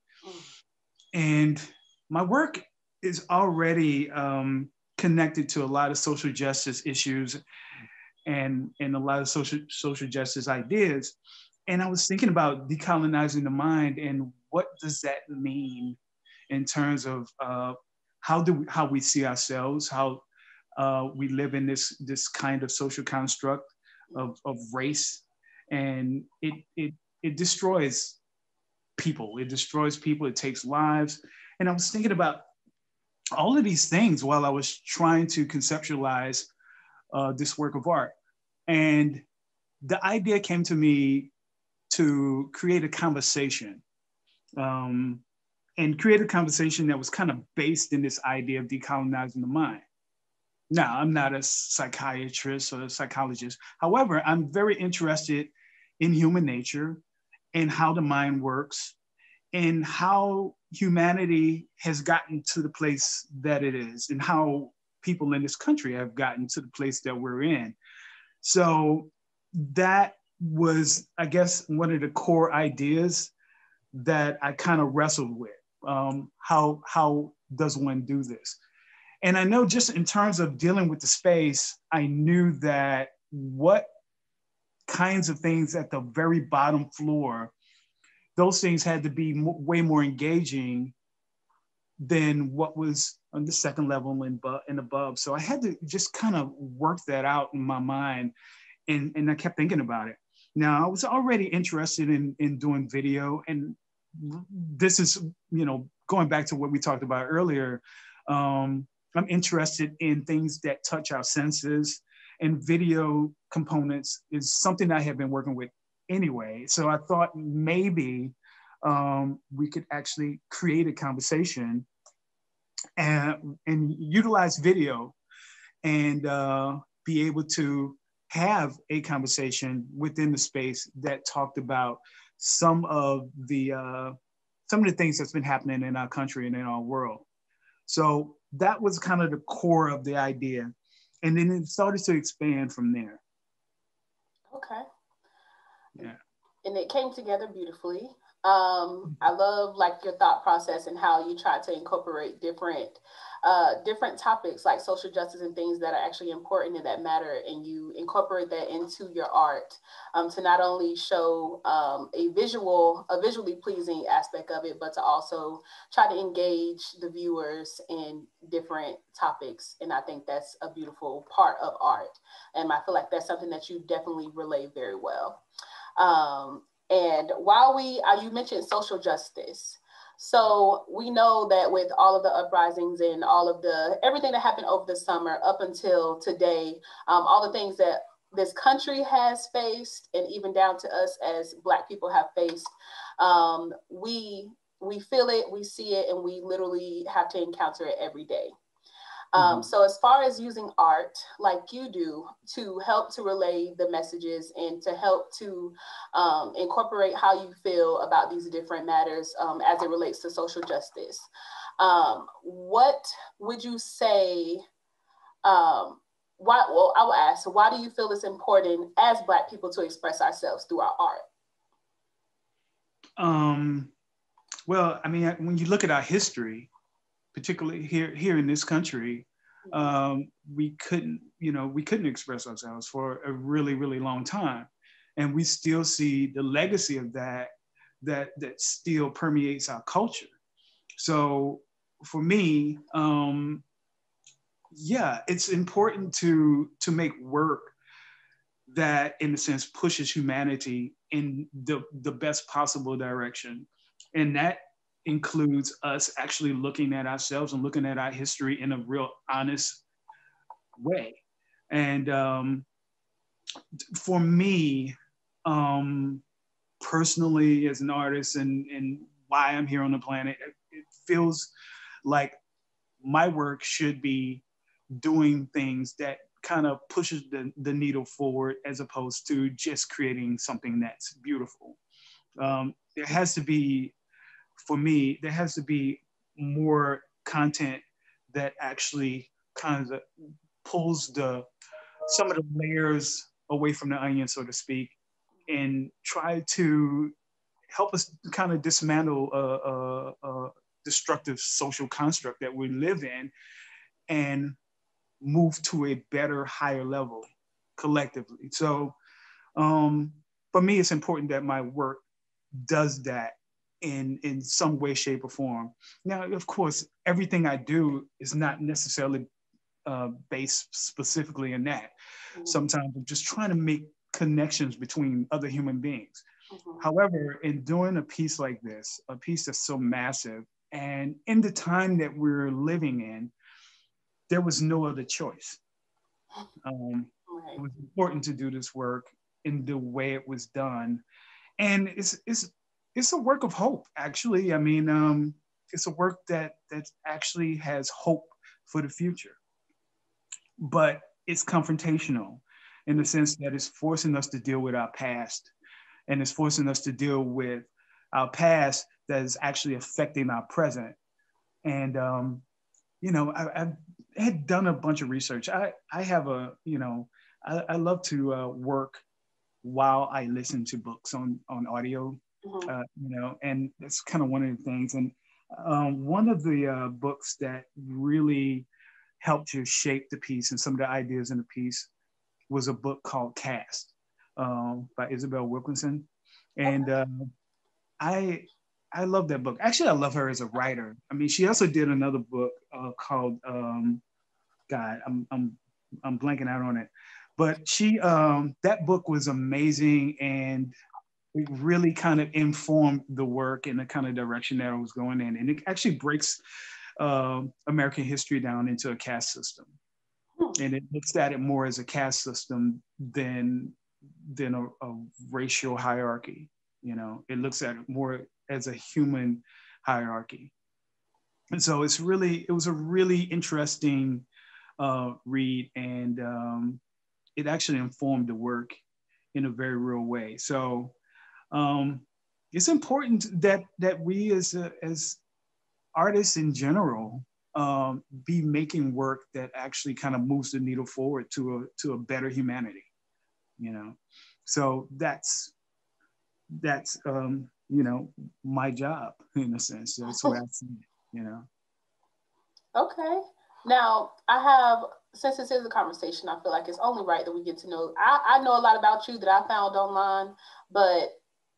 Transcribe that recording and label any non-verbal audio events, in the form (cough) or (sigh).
And my work is already um, connected to a lot of social justice issues and, and a lot of social, social justice ideas. And I was thinking about decolonizing the mind and what does that mean in terms of uh, how do we, how we see ourselves, how uh, we live in this this kind of social construct of, of race, and it it it destroys people. It destroys people. It takes lives. And I was thinking about all of these things while I was trying to conceptualize uh, this work of art, and the idea came to me to create a conversation um, and create a conversation that was kind of based in this idea of decolonizing the mind. Now, I'm not a psychiatrist or a psychologist. However, I'm very interested in human nature and how the mind works and how humanity has gotten to the place that it is and how people in this country have gotten to the place that we're in. So that was, I guess, one of the core ideas that I kind of wrestled with. Um, how how does one do this? And I know just in terms of dealing with the space, I knew that what kinds of things at the very bottom floor, those things had to be way more engaging than what was on the second level and, bu- and above. So I had to just kind of work that out in my mind. And, and I kept thinking about it. Now I was already interested in, in doing video and this is, you know, going back to what we talked about earlier. Um, I'm interested in things that touch our senses and video components is something I have been working with anyway. So I thought maybe um, we could actually create a conversation and, and utilize video and uh, be able to have a conversation within the space that talked about some of the uh, some of the things that's been happening in our country and in our world. So that was kind of the core of the idea, and then it started to expand from there. Okay. Yeah. And it came together beautifully. Um, I love like your thought process and how you try to incorporate different uh, different topics like social justice and things that are actually important and that matter, and you incorporate that into your art um, to not only show um, a visual, a visually pleasing aspect of it, but to also try to engage the viewers in different topics. And I think that's a beautiful part of art, and I feel like that's something that you definitely relay very well. Um, and while we, uh, you mentioned social justice. So we know that with all of the uprisings and all of the everything that happened over the summer up until today, um, all the things that this country has faced, and even down to us as Black people have faced, um, we we feel it, we see it, and we literally have to encounter it every day. Um, mm-hmm. So as far as using art like you do to help to relay the messages and to help to um, incorporate how you feel about these different matters um, as it relates to social justice, um, what would you say? Um, why? Well, I will ask. Why do you feel it's important as Black people to express ourselves through our art? Um, well, I mean, when you look at our history, particularly here here in this country, um, we couldn't, you know, we couldn't express ourselves for a really, really long time. And we still see the legacy of that that that still permeates our culture. So for me, um, yeah, it's important to to make work that, in a sense, pushes humanity in the, the best possible direction. And that includes us actually looking at ourselves and looking at our history in a real honest way. And um, for me, um, personally, as an artist and, and why I'm here on the planet, it, it feels like my work should be doing things that kind of pushes the, the needle forward as opposed to just creating something that's beautiful. Um, there has to be for me, there has to be more content that actually kind of pulls the some of the layers away from the onion, so to speak, and try to help us kind of dismantle a, a, a destructive social construct that we live in and move to a better, higher level collectively. So um, for me, it's important that my work does that in in some way, shape, or form. Now, of course, everything I do is not necessarily uh, based specifically in that. Mm-hmm. Sometimes I'm just trying to make connections between other human beings. Mm-hmm. However, in doing a piece like this, a piece that's so massive, and in the time that we're living in, there was no other choice. (gasps) Um. It was important to do this work in the way it was done, and it's it's it's a work of hope. Actually, I mean, um, it's a work that that actually has hope for the future, but it's confrontational in the sense that it's forcing us to deal with our past, and it's forcing us to deal with our past that is actually affecting our present. And um, you know, I, I, had done a bunch of research. I I have a you know, I, I love to uh, work while I listen to books on on audio. Mm-hmm. Uh, you know, and that's kind of one of the things. And um, one of the uh, books that really helped to shape the piece and some of the ideas in the piece was a book called Caste um, by Isabel Wilkerson. And uh, I I love that book. Actually, I love her as a writer. I mean, she also did another book uh, called um, God, I'm I'm I'm blanking out on it. But she um, that book was amazing and it really kind of informed the work and the kind of direction that I was going in. And it actually breaks uh, American history down into a caste system. Hmm. And it looks at it more as a caste system than than a, a racial hierarchy. You know, it looks at it more as a human hierarchy. And so it's really, it was a really interesting uh, read and um, it actually informed the work in a very real way. So um, it's important that that we as uh, as artists in general um, be making work that actually kind of moves the needle forward to a to a better humanity, you know. So that's that's um, you know my job in a sense. That's what I see you know. Okay. Now I have since this is a conversation, I feel like it's only right that we get to know. I, I know a lot about you that I found online, but